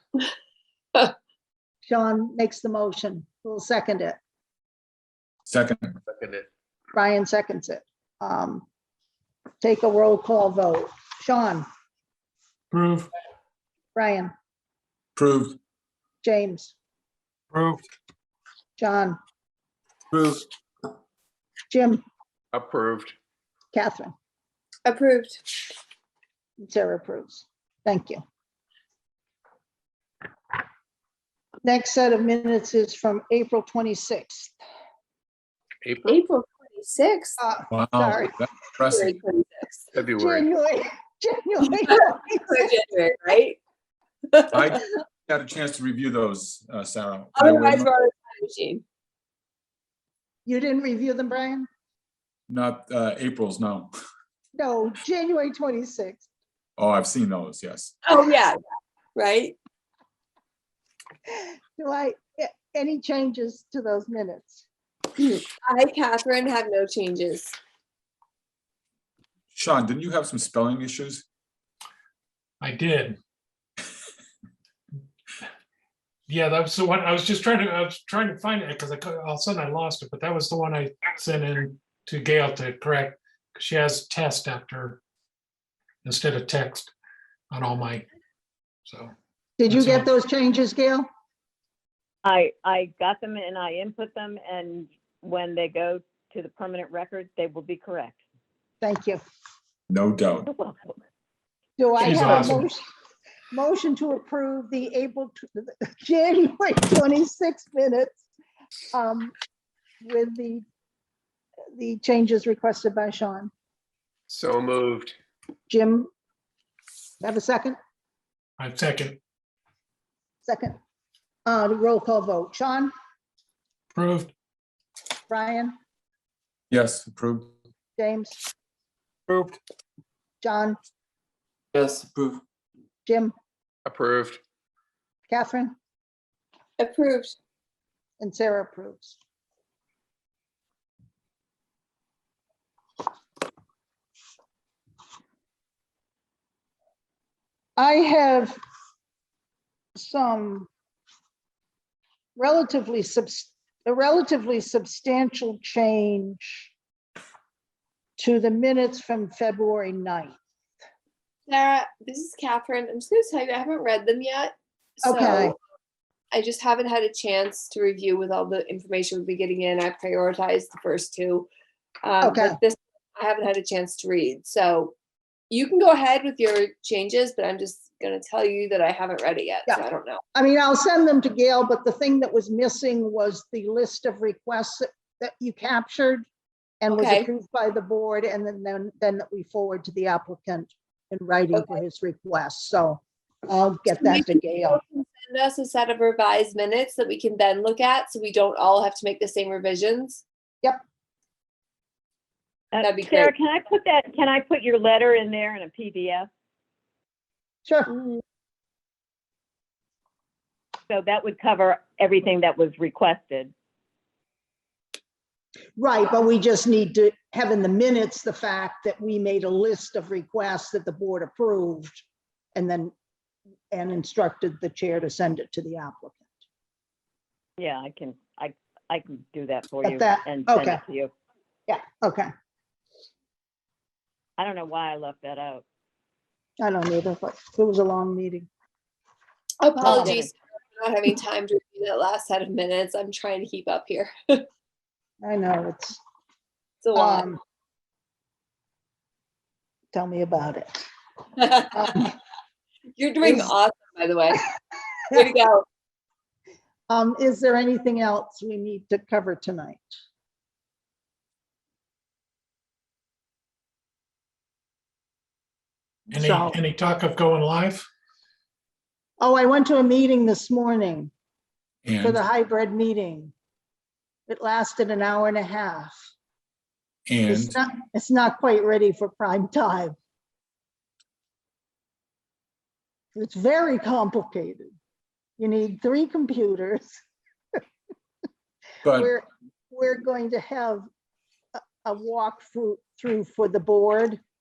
Sean makes the motion. We'll second it. Second, Second it. Brian seconds it. Um, Take a roll call vote. Sean, Approved. Brian, approved. James, Approved. John, Approved. Jim, Approved. Catherine. Approved. Sarah approves. Thank you. Next set of minutes is from April 26th. April, April twenty-sixth. Uh, Wow, Sorry. Oh, that's impressive. February. January, January. Right? I got a chance to review those, uh, Sarah. I would Otherwise, we're on a time machine. You didn't review them, Brian? Not, uh, April's, no. No, January 26th. Oh, I've seen those, yes. Oh, yeah, yeah, right? Do I, a- any changes to those minutes? I, Catherine, have no changes. Sean, didn't you have some spelling issues? I did. Yeah, that was the one, I was just trying to, I was trying to find it, because I, cou- all of a sudden I lost it, but that was the one I sent in to Gail to correct, 'cause she has test after, instead of text on all my, so, Did you That's get all. those changes, Gail? I, I got them and I input them, and when they go to the permanent record, they will be correct. uh, Thank you. No doubt. You're welcome. Do I She's have a awesome. motion- motion to approve the April, tw- the January 26 minutes um, with the, the changes requested by Sean? So moved. Jim? Have a second? I second, Second. Uh, Roll call vote. Sean? approved, Brian? Yes, approved. James? Approved. John? Yes, approve. Jim? Approved. Catherine? Approved. And Sarah approves. I have some relatively subs, a relatively substantial change to the minutes from February 9th. Sarah, this is Catherine. I'm just gonna tell you, I haven't read them yet. Okay. So I just haven't had a chance to review with all the information we've been getting in. I prioritized the first two. Um, Okay. but This, I haven't had a chance to read, so you can go ahead with your changes, but I'm just gonna tell you that I haven't read it yet, so I don't know. I mean, I'll send them to Gail, but the thing that was missing was the list of requests that- that you captured and was Okay. approved by the board and then, then, then that we forward to the applicant in writing for his request. So I'll get that to Gail. Send us a set of revised minutes that we can then look at, so we don't all have to make the same revisions. Uh, That'd be Sarah, great. can I put that, can I put your letter in there in a PDF? Sure. Mm. So that would cover everything that was requested. Right, but we just need to have in the minutes the fact that we made a list of requests that the board approved and then, and instructed the chair to send it to the applicant. Yeah, I can, I, I can do that for Got you that. and send Okay. it to you. Yeah, okay. I don't know why I left that out. I don't either, but it was a long meeting. Apologies for not having time to read that last set of minutes. I'm trying to keep up here. I know, it's. It's a lot. Um, Tell me about it. um, You're doing is- awesome, by the way. Way to go. Um, is there anything else we need to cover tonight? any, So- any talk of going live? Oh, I went to a meeting this morning for the And, hybrid meeting. It lasted an hour and a half. and It's not, it's not quite ready for prime time. It's very complicated. You need three computers. But We're, we're going to have a- a walkthrough through for the board